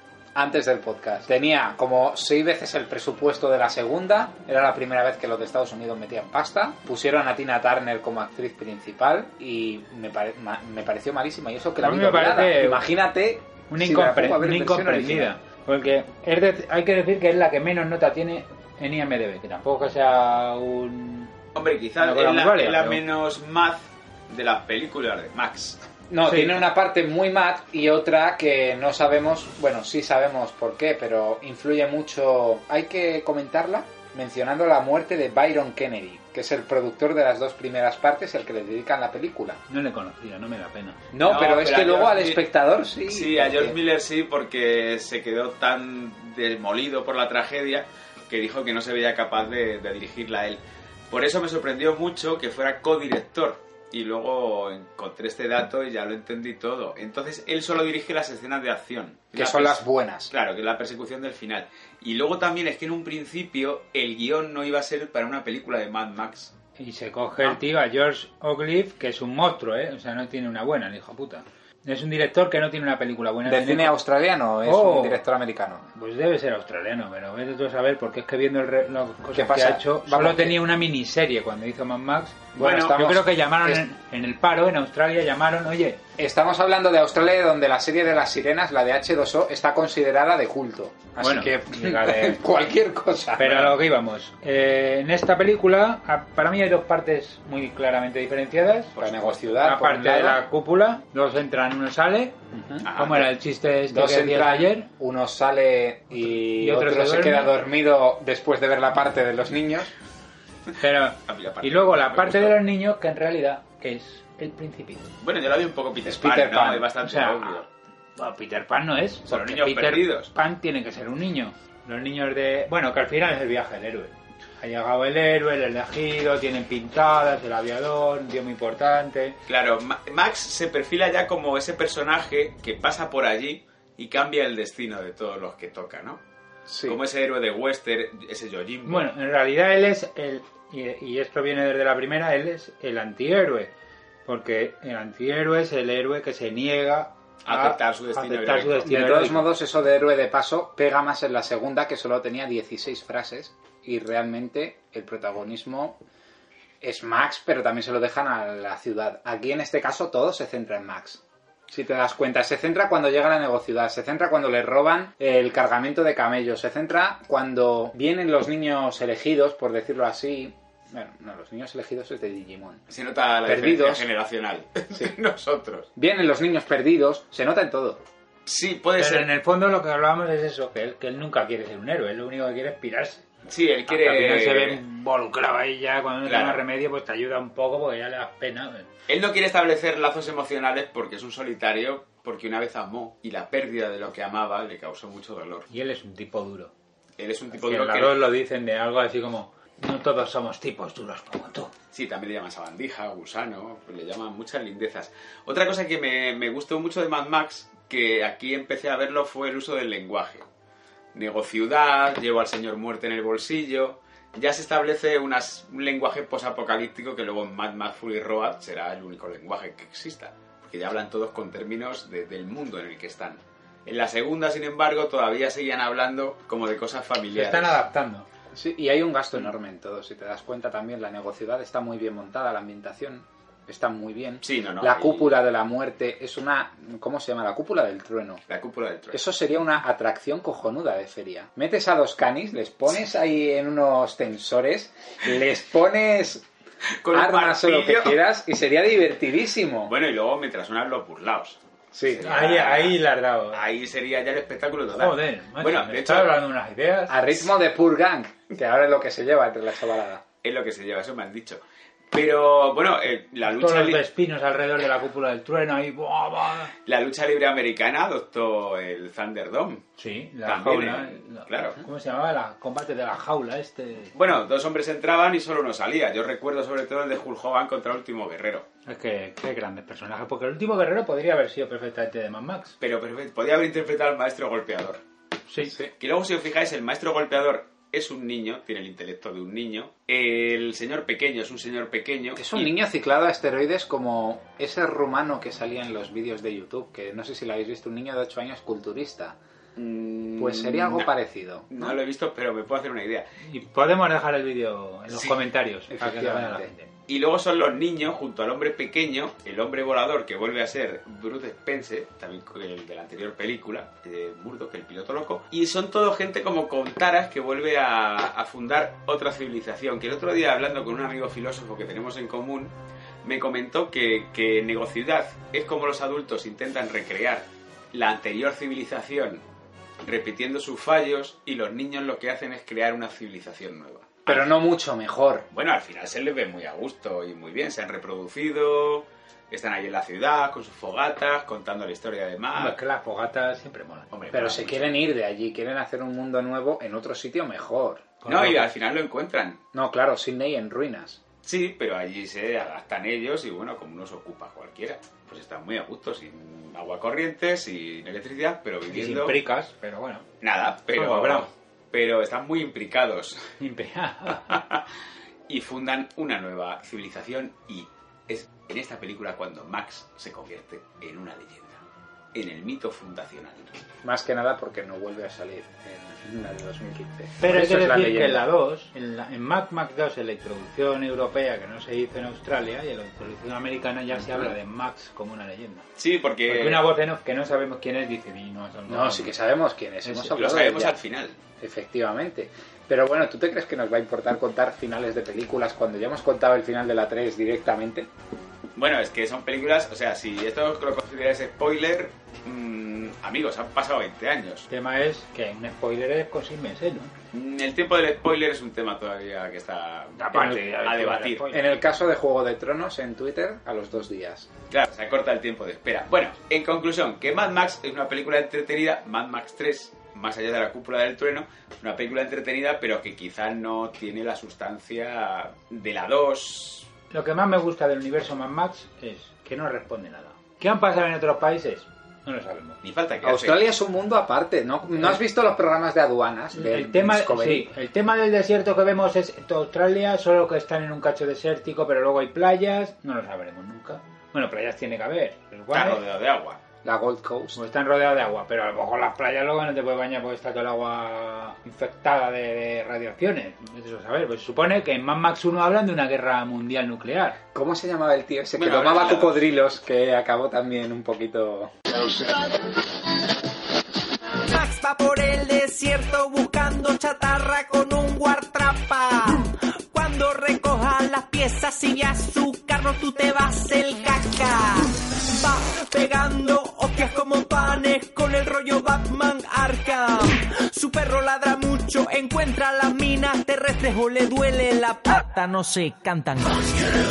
Antes del podcast. Tenía como seis veces el presupuesto de la segunda. Era la primera vez que los de Estados Unidos metían pasta. Pusieron a Tina Turner como actriz principal y me, pare- ma- me pareció malísima. Y eso que la A mí vi me doblada. parece Imagínate. Una, si me la incompre- pongo a ver una en versión incomprendida. original. Porque es de- hay que decir que es la que menos nota tiene en IMDB. Que tampoco sea un. Hombre, quizás No, es con la la, memoria, es la pero- menos más de las películas de Max. No, Sí. tiene una parte muy mad y otra que no sabemos, bueno, sí sabemos por qué, pero influye mucho. Hay que comentarla mencionando la muerte de Byron Kennedy, que es el productor de las dos primeras partes, el que le dedican la película. No le conocía, no me da pena. No, No, pero es pero que a luego George al Mil- espectador sí. Sí, a porque- George Miller sí, porque se quedó tan demolido por la tragedia que dijo que no se veía capaz de, de dirigirla a él. Por eso me sorprendió mucho que fuera codirector. Y luego encontré este dato y ya lo entendí todo. Entonces él solo dirige las escenas de acción. Que La son pers- las buenas. Claro, que es la persecución del final. Y luego también es que en un principio el guión no iba a ser para una película de Mad Max. Y se coge el tío a George O'Cliff, que es un monstruo, ¿eh? O sea, no tiene una buena, el hijo puta. Es un director que no tiene una película buena. De Tiene- cine australiano, es Oh. un director americano. Pues debe ser australiano, pero vete tú a saber, porque es que viendo el re- las cosas ¿Qué pasa? que ha hecho, Vamos, solo que- tenía una miniserie cuando hizo Mad Max. Bueno, Bueno, estamos- yo creo que llamaron es- en, en el paro, en Australia, llamaron, oye, Estamos hablando de Australia, donde la serie de las sirenas, la de H2O, está considerada de culto. Así Bueno, que llegaré. cualquier cosa. Pero a lo que íbamos. Eh, en esta película, a- para mí hay dos partes muy claramente diferenciadas. Para Una negociar, Ah, por un parte de lado. la cúpula, dos entran, uno sale. Ah. ¿Cómo era el chiste este Dos que hacías entra ayer? uno sale y, Y otro otro, se se duerme. queda dormido después de ver la parte de los niños. Pero, A mí la parte y luego me la parte gustó. de los niños, que en realidad es el principito. Bueno, yo la vi un poco Peter, Es Pan, Peter ¿no? Pan, Es O bastante sea, obvio. bueno, Peter Pan no es. Son porque niños Peter perdidos. Pan tiene que ser un niño. Los niños de... Bueno, que al final es el viaje del héroe. Ha llegado el héroe, el elegido, tienen pintadas, el aviador, un tío muy importante. Claro, Ma- Max se perfila ya como ese personaje que pasa por allí y cambia el destino de todos los que toca, ¿no? Sí. Como ese héroe de western, ese Yojimbo. Bueno, en realidad él es el. Y, y esto viene desde la primera, él es el antihéroe. Porque el antihéroe es el héroe que se niega A aceptar su destino aceptar su heroico. destino de todos heroico. modos, eso de héroe de paso pega más en la segunda, que solo tenía 16 frases. Y realmente el protagonismo es Max, pero también se lo dejan a la ciudad. Aquí en este caso todo se centra en Max. Si te das cuenta, se centra cuando llega a la negociudad, se centra cuando le roban el cargamento de camellos, se centra cuando vienen los niños elegidos, por decirlo así. Bueno, no, los niños elegidos es de Digimon. Se nota la Perdidos. diferencia generacional de nosotros. Vienen los niños perdidos, se nota en todo. Sí, puede Pero ser. en el fondo lo que hablábamos es eso, que él, que él nunca quiere ser un héroe, él lo único que quiere es pirarse. Sí, él Que al final quiere... se ve involucrado ahí ya, cuando no Claro. tiene más remedio, pues te ayuda un poco porque ya le das pena. Él no quiere establecer lazos emocionales porque es un solitario, porque una vez amó y la pérdida de lo que amaba le causó mucho dolor. Y él es un tipo duro. Él es un tipo Que duro los que... dos lo dicen de algo así como, no todos somos tipos duros como tú. Sí, también le llaman sabandija, gusano, pues le llaman muchas lindezas. Otra cosa que me, me gustó mucho de Mad Max, que aquí empecé a verlo, fue el uso del lenguaje. Nego ciudad, llevo al señor muerte en el bolsillo. Ya se establece unas- un lenguaje posapocalíptico que luego en Mad Max Fury Road será el único lenguaje que exista, porque ya hablan todos con términos de- del mundo en el que están. En la segunda, sin embargo, todavía seguían hablando como de cosas Se familiares. están adaptando. Sí, y hay un gasto enorme en todo, si te das cuenta también, la negociedad está muy bien montada, la ambientación está muy bien. Sí, no, no, la y- cúpula de la muerte es una... ¿Cómo se llama? La cúpula del trueno. La cúpula del trueno. Eso sería una atracción cojonuda de feria. Metes a dos canis, les pones ahí en unos tensores, les pones Con un armas o lo que martillo. quieras y sería divertidísimo. Bueno, y luego mientras sonan los burlaos. sí. Ahí, ahí le has dado. Ahí sería ya el espectáculo total. Joder, macho, bueno, de me hecho, estás hablando unas ideas. A ritmo de Pur Gang, que ahora es lo que se lleva entre la chavalada. es lo que se lleva, eso me han dicho. Pero bueno, eh, la, Todos lucha los li- vespinos alrededor de la cúpula del trueno ahí. buah, buah. la lucha libre americana adoptó el Thunderdome. Sí, la También, jaula. eh, la- claro. ¿Cómo se llamaba? La combate de la jaula este. Bueno, dos hombres entraban y solo uno salía. Yo recuerdo sobre todo el de Hulk Hogan contra el último guerrero. Es que qué grandes personajes. Porque el último guerrero podría haber sido perfectamente de Mad Max. Pero perfecto, podía haber interpretado al maestro golpeador. Sí. Que luego, si os fijáis, el maestro golpeador es un niño, tiene el intelecto de un niño. El señor pequeño es un señor pequeño. Es un y- niño ciclado a esteroides como ese rumano que salía en los vídeos de YouTube, que no sé si lo habéis visto, un niño de 8 años culturista. Mm, Pues sería algo no, Ah, parecido. No lo he visto, pero me puedo hacer una idea. Y podemos dejar el vídeo en los Sí, comentarios para que lo vea la efectivamente. gente. Y luego son los niños junto al hombre pequeño, el hombre volador que vuelve a ser Bruce Spencer, también con el de la anterior película, de Murdoch, el piloto loco. Y son todo gente como con taras que vuelve a, a fundar otra civilización. Que el otro día hablando con un amigo filósofo que tenemos en común, me comentó que, que Negociudad es como los adultos intentan recrear la anterior civilización repitiendo sus fallos y los niños lo que hacen es crear una civilización nueva. Pero no mucho mejor. Bueno, al final se les ve muy a gusto y muy bien, se han reproducido, están ahí en la ciudad con sus fogatas, contando la historia de Ah. Hombre, es Mac. que las fogatas siempre molan. Hombre, Pero mola se mucho. quieren ir de allí, quieren hacer un mundo nuevo en otro sitio mejor. No, y al final lo encuentran. No, claro, Sydney en ruinas. Sí, pero allí se adaptan ellos y bueno, como nos ocupa cualquiera, pues están muy a gusto, sin agua corriente, sin electricidad, pero Y sin viviendo pricas, pero bueno. nada, Algo pero, habrá. pero están muy implicados Impea. y fundan una nueva civilización y es en esta película cuando Max se convierte en una leyenda, en el mito fundacional. Más que nada porque no vuelve a salir en la de 2015. Pero Por hay eso que es la decir que en leyenda. la 2, en, la- en Mad Max 2, en la introducción europea que no se hizo en Australia y en la introducción americana ya se habla de Max como una leyenda. Sí, porque... Porque una voz en off que no sabemos quién es dice, "Y no, son No, todos". sí que sabemos quién es. Hemos Sí, Lo hablado de sabemos ella. al final. Efectivamente. Pero bueno, ¿tú te crees que nos va a importar contar finales de películas cuando ya hemos contado el final de la 3 directamente? Bueno, es que son películas, o sea, si esto lo consideráis spoiler, mm, amigos, han pasado 20 años. El tema es que un spoiler es con seis meses, ¿no? Mm, El tiempo del spoiler es un tema todavía que está Aparte, en- a el debatir. spoiler. En el caso de Juego de Tronos en Twitter, a los dos días. Claro, se acorta el tiempo de espera. Bueno, en conclusión, que Mad Max es una película entretenida, Mad Max 3, más allá de la cúpula del trueno, una película entretenida, pero que quizás no tiene la sustancia de la 2. Lo que más me gusta del universo Mad Max es que no responde nada. ¿Qué han pasado en otros países? No lo sabemos. Ni falta que hace. Australia es un mundo aparte, ¿no? ¿No has visto los programas de aduanas? De el tema, Discovery? sí, el tema del desierto que vemos es toda Australia, solo que están en un cacho desértico, pero luego hay playas, no lo sabremos nunca. Bueno, playas tiene que haber, pero Está ¿cuáles? rodeado de agua. La Gold Coast. Pues están rodeadas de agua, pero a lo mejor las playas luego no te puedes bañar porque está todo el agua infectada de, de radiaciones. Eso es saber, pues se supone que en Mad Max 1 hablan de una guerra mundial nuclear. ¿Cómo se llamaba el tío ese que Bueno, ahora tomaba claro. cocodrilos que acabó también un poquito... Max va por el desierto buscando chatarra con un guardrapa. Cuando recoja las piezas y a su carro tú te vas el caca. Va pegando hostias como panes con el rollo Batman Arkham. Su perro ladra mucho, encuentra las minas terrestres o le duele la pata, no se cantan.